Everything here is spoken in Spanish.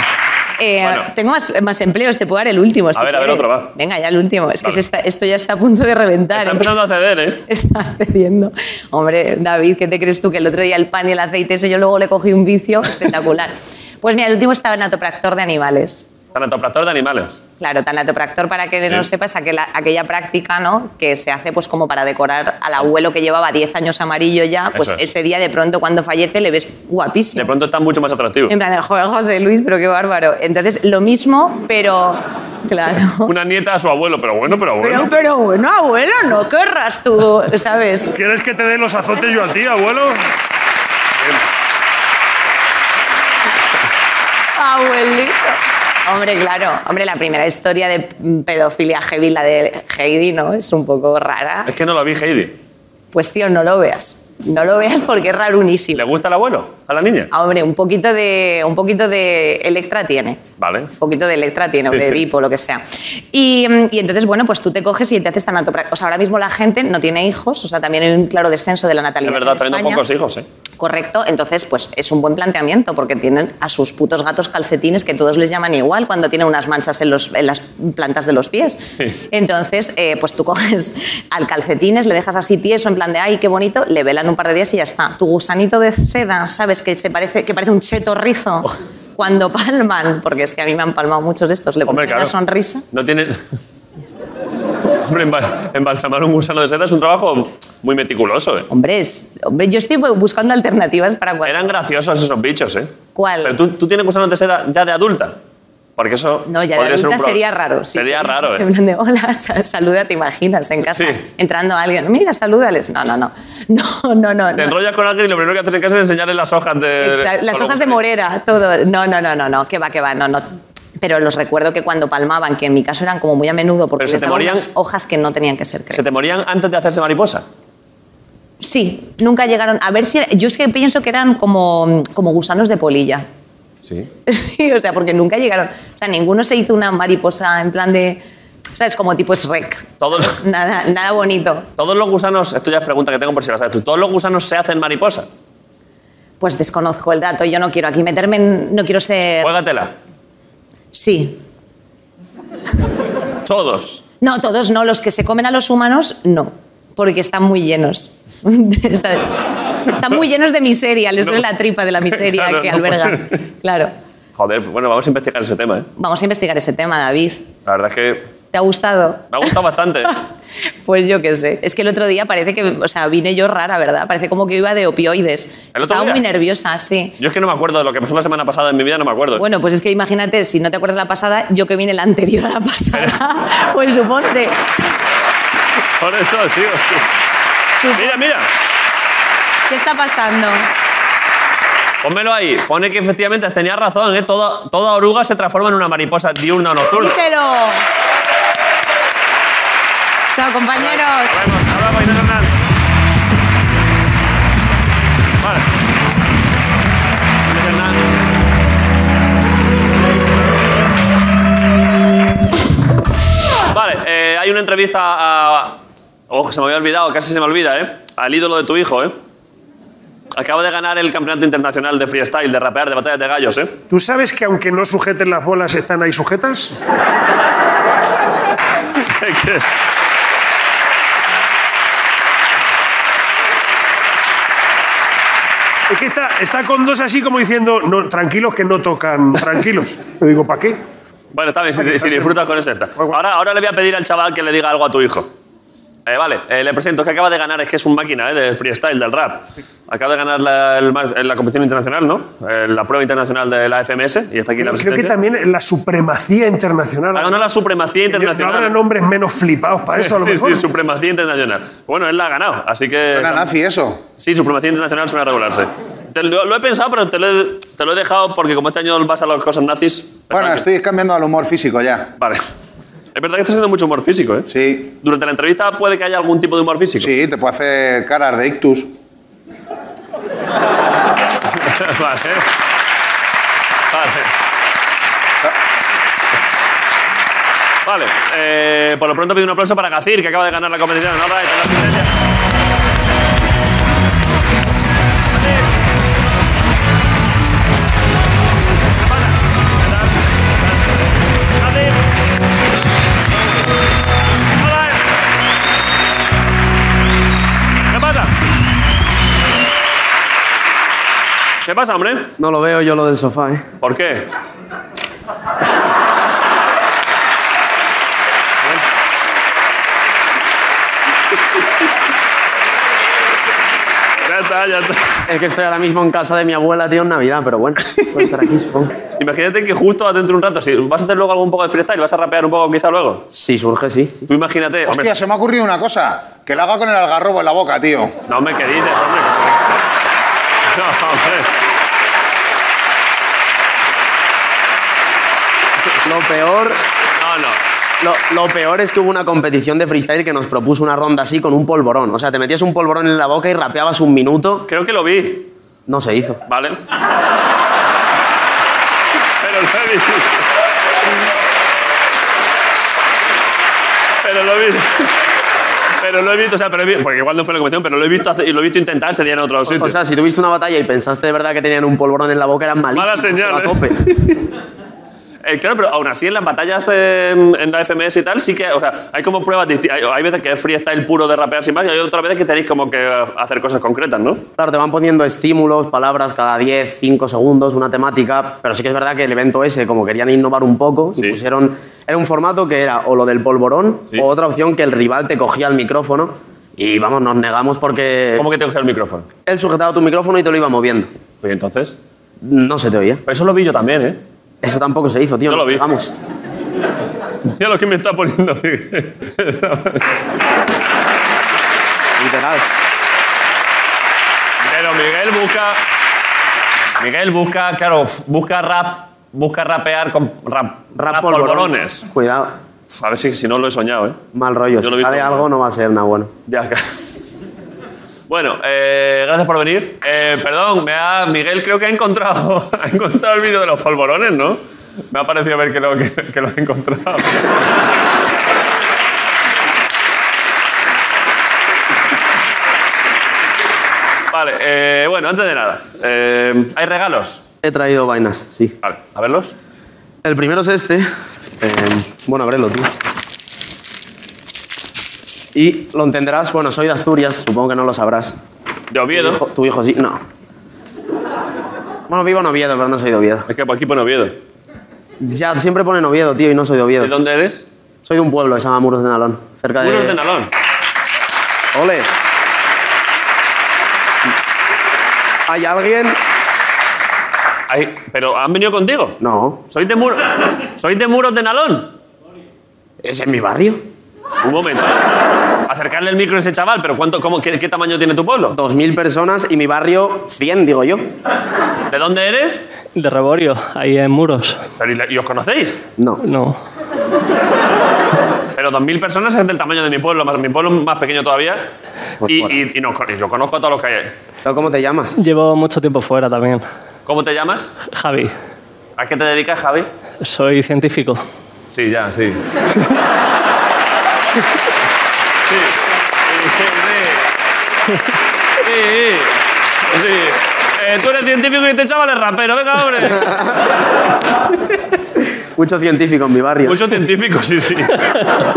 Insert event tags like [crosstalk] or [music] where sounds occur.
Eh, Bueno. Tengo más, más empleos, te puedo dar el último. si ver, a ver, quieres. otro, va. Venga, ya el último. Es que Vale. se está- esto ya está a punto de reventar. Está ¿eh? empezando a ceder, ¿eh? [laughs] está cediendo. Hombre, David, ¿qué te crees tú? Que el otro día el pan y el aceite ese yo luego le cogí un vicio [laughs] espectacular. Pues mira, el último estaba en atopractor de animales. Tanatopractor de animales. Claro, tanatopractor, para que no Sí. sepas, aquella, aquella práctica ¿no? que se hace pues como para decorar al abuelo que llevaba 10 años amarillo ya, pues Eso es. ese día de pronto cuando fallece le ves De guapísimo. pronto está mucho más atractivo. En plan, de, joder, José Luis, pero qué bárbaro. Entonces, lo mismo, pero... Claro. Una nieta a su abuelo, pero bueno, pero bueno. Pero, pero bueno, abuelo, no querrás tú, ¿sabes? ¿Quieres que te dé los azotes yo a ti, abuelo? Abuelito. Hombre, claro. Hombre, la primera historia de mm, pedofilia heavy, la de Heidi, ¿no? Es un poco rara. Es que no lo vi, Heidi. Pues, tío, no lo veas. No lo veas porque es ¿Le rarunísimo. gusta el abuelo? ¿A la niña? Ah, Hombre, un poquito de, un poquito de Electra tiene. Vale. Un poquito de Electra tiene, o Sí, de sí. Edipo, lo que sea. Y, mm, y entonces, bueno, pues tú te coges y te haces tanatoprac- O sea, ahora mismo la gente no tiene hijos, o sea, también hay un claro descenso de la Es natalidad. verdad, en teniendo España. pues pocos hijos, ¿eh? Correcto, entonces pues es un buen planteamiento porque tienen a sus putos gatos calcetines que todos les llaman igual cuando tienen unas manchas en, los- en las plantas de los pies. Entonces eh, pues tú coges al calcetines, le dejas así tieso en plan de ay qué bonito, le velan un par de días y ya está. Tu gusanito de seda, sabes que se parece que parece un cheto [laughs] rizo cuando palman, porque es que a mí me han palmado muchos de estos. Le Hombre, pones una claro. sonrisa. No tiene. Hombre, embal- embalsamar un gusano de seda es un trabajo muy meticuloso, ¿eh? Hombre, es- hombre, yo estoy buscando alternativas para cuando Eran graciosos esos bichos, ¿eh? ¿Cuál? Pero tú, tú tienes gusanos de seda ya de adulta. Porque eso No, ya de podría ser un adulta pro- sería raro. sí, sería sí. [laughs] raro, En ¿eh? plan de, hola, sa- saluda, te imaginas en casa, Sí. entrando alguien, mira, salúdales. No, no, no. [laughs] No, no, no. Te no. enrollas con alguien y lo primero que haces en casa es enseñarle las hojas de... Exacto, Las con los hojas de morera, todo. No, no, no, no, no, que va, que va, no, no. Pero los recuerdo que cuando palmaban, que en mi caso eran como muy a menudo porque Pero se les te daban morían- unas hojas que no tenían que ser, creo. ¿Se te morían antes de hacerse mariposa? Sí, nunca llegaron. A ver si. Yo es que pienso que eran como, como gusanos de polilla. [laughs] Sí. Sí, o sea, porque nunca llegaron. O sea, ninguno se hizo una mariposa en plan de. ¿Sabes? Como tipo Shrek. Todos, Nada, nada bonito. todos los gusanos... Esto ya es pregunta que tengo por si la sabes tú. ¿Todos los gusanos se hacen mariposa? Pues desconozco el dato. Yo no quiero aquí meterme en. No quiero ser. Juégatela. Sí. Todos. No, todos no. Los que se comen a los humanos, no. Porque están muy llenos. [laughs] están, están muy llenos de miseria. Les duele la tripa de la miseria Claro, que no alberga. puede. Claro. Joder, pues bueno, vamos a investigar ese tema, ¿eh? Vamos a investigar ese tema, David. La verdad es que ¿Te ha gustado? me ha gustado bastante. Pues yo qué sé. Es que el otro día parece que, o sea, vine yo rara, ¿verdad? Parece como que iba de opioides. ¿El otro Estaba día? muy nerviosa, sí. Yo es que no me acuerdo de lo que pasó la semana pasada en mi vida, no me acuerdo. Bueno, pues es que imagínate, si no te acuerdas la pasada, yo que vine la anterior a la pasada. [laughs] pues suponte. pues- Por eso, tío. Mira, mira. ¿Qué está pasando? Pónmelo ahí. Pone que efectivamente tenía razón, ¿eh? Toda, toda oruga se transforma en una mariposa diurna o nocturna. Díselo. Chao, compañeros. Nos vemos. Hasta luego, Inés Hernández. Vale. Inés Hernández. Vale, eh, hay una entrevista a... Oh, se me había olvidado, casi se me olvida, ¿eh? Al ídolo de tu hijo, ¿eh? Acaba de ganar el campeonato internacional de freestyle, de rapear, de batallas de gallos, ¿eh? ¿Tú sabes que aunque no sujeten las bolas, están ahí sujetas? Es que está, está con dos así como diciendo, no, tranquilos que no tocan, tranquilos. Yo digo, ¿para qué? Bueno, está bien, si, si disfrutas con eso está. Ahora, ahora le voy a pedir al chaval que le diga algo a tu hijo. Eh, vale, eh, le presento, es que acaba de ganar, es que es un máquina eh, del freestyle, del rap. Acaba de ganar la, el mas- eh, la competición internacional, ¿no? Eh, la prueba internacional de la FMS y está aquí la Creo que resistencia. también la supremacía internacional. Ha ganado la supremacía No habrá internacional. nombres menos flipados para eso, a lo [laughs] sí, mejor. sí, supremacía internacional. Bueno, él la ha ganado, así que... Suena nazi eso. Sí, supremacía internacional suena regularse. Te lo, lo he pensado, pero te lo he, te lo he dejado porque como este año vas a las cosas nazis... Bueno, estoy cambiando al humor físico ya. Vale. Es verdad que estás haciendo mucho humor físico, ¿eh? Sí, Durante la entrevista puede que haya algún tipo de humor físico. sí, te puedo hacer caras de ictus. [laughs] vale. Vale. Vale. eh, por lo pronto pido un aplauso para Gacir, que acaba de ganar la competición. All right, la asistencia. Gacir. All right. ¿Qué pasa? ¿Qué pasa, hombre? No lo veo yo lo del sofá, ¿eh? ¿Por qué? ya está, ya está. Es que estoy ahora mismo en casa de mi abuela, tío, en Navidad, pero bueno, voy a estar aquí, supongo. Imagínate que justo dentro de un rato, si vas a hacer luego algún poco de freestyle, vas a rapear un poco quizá luego. Si surge, sí. Tú imagínate, hombre, Hostia, se me ha ocurrido una cosa. Que la haga con el algarrobo en la boca, tío. no me que dices, hombre. [laughs] No, hombre. [laughs] Lo peor, No, no. lo, lo peor es que hubo una competición de freestyle que nos propuso una ronda así con un polvorón. O sea, te metías un polvorón en la boca y rapeabas un minuto. Creo que lo vi, No se hizo. ¿vale? Pero lo vi. Pero lo vi. Pero lo he visto, o sea, pero he vi- porque igual no fue la competición, pero lo he visto hacer- y lo he visto intentar, sería en otro sitio. O sea, si tuviste una batalla y pensaste de verdad que tenían un polvorón en la boca, eran malísimos. Mala señal, pero A ¿eh? tope. [laughs] Eh, claro, pero aún así en las batallas eh, en la FMS y tal, sí que, o sea, hay como pruebas distintas. Hay, hay veces que es freestyle puro de rapear sin más y hay otras veces que tenéis como que eh, hacer cosas concretas, ¿no? Claro, te van poniendo estímulos, palabras cada 10, 5 segundos, una temática, pero sí que es verdad que el evento ese, como querían innovar un poco, Sí. y pusieron, era un formato que era o lo del polvorón Sí. o otra opción que el rival te cogía el micrófono y vamos, nos negamos porque ¿Cómo que te cogió el micrófono? él sujetaba tu micrófono y te lo iba moviendo. Pues entonces. No se te oía. Eso lo vi yo también, ¿eh? Eso tampoco se hizo, tío. Yo lo vi. Vamos. Mira lo que me está poniendo. [laughs] Literal. Pero Miguel busca. Miguel busca, claro, f- busca rap. Busca rapear con rap, Rap rap polvorón. polvorones. Cuidado. A ver si, si no lo he soñado, ¿eh? Mal rollo. Yo lo he si visto. sale algo no va a ser nada bueno. Ya. [laughs] ca- Bueno, eh, gracias por venir. Eh, perdón, me ha- Miguel creo que ha encontrado, [laughs] ha encontrado el vídeo de los polvorones, ¿no? Me ha parecido ver que lo, que, que lo ha encontrado. [laughs] Vale, eh, bueno, antes de nada, eh, ¿hay regalos? He traído vainas, sí. Vale, a verlos. El primero es este. Eh, bueno, abrelo, tío. Y lo entenderás. Bueno, soy de Asturias, supongo que no lo sabrás. De Tu Oviedo. hijo, tu hijo sí. No. Bueno, vivo en Oviedo, pero no soy de Oviedo. Es que por aquí pone Oviedo. Ya, siempre ponen Oviedo, tío, y no soy de ¿De Oviedo. dónde eres? Soy de un pueblo que se llama Muros de Nalón. Cerca de. Muros de Nalón. ¡Ole! ¿Hay alguien? Ahí- pero han venido contigo. No. ¿Sois de, Mur- ¿Sois de Muros de Nalón? ¿Es en mi barrio? Un momento. Acercarle el micro a ese chaval, pero ¿cuánto, cómo, qué, qué tamaño tiene tu pueblo? Dos mil personas y mi barrio, 100, digo yo. ¿De dónde eres? De Reborio, ahí en Muros. Pero, ¿y, la- y os conocéis? No. No. Pero 2.000 personas es del tamaño de mi pueblo, más mi pueblo es más pequeño todavía. Pues y, bueno. y- y nos con- y yo conozco a todos los que hay. ¿Pero ¿Cómo te llamas? Llevo mucho tiempo fuera también. ¿Cómo te llamas? Javi, ¿A qué te dedicas, Javi? soy científico. [laughs] Sí, ya, [laughs] sí. sí. Sí, sí, sí. Sí, sí. Sí. Eh, tú eres científico y este chaval es rapero, venga, hombre. Mucho científico en mi barrio. Muchos científicos, [laughs] sí, sí.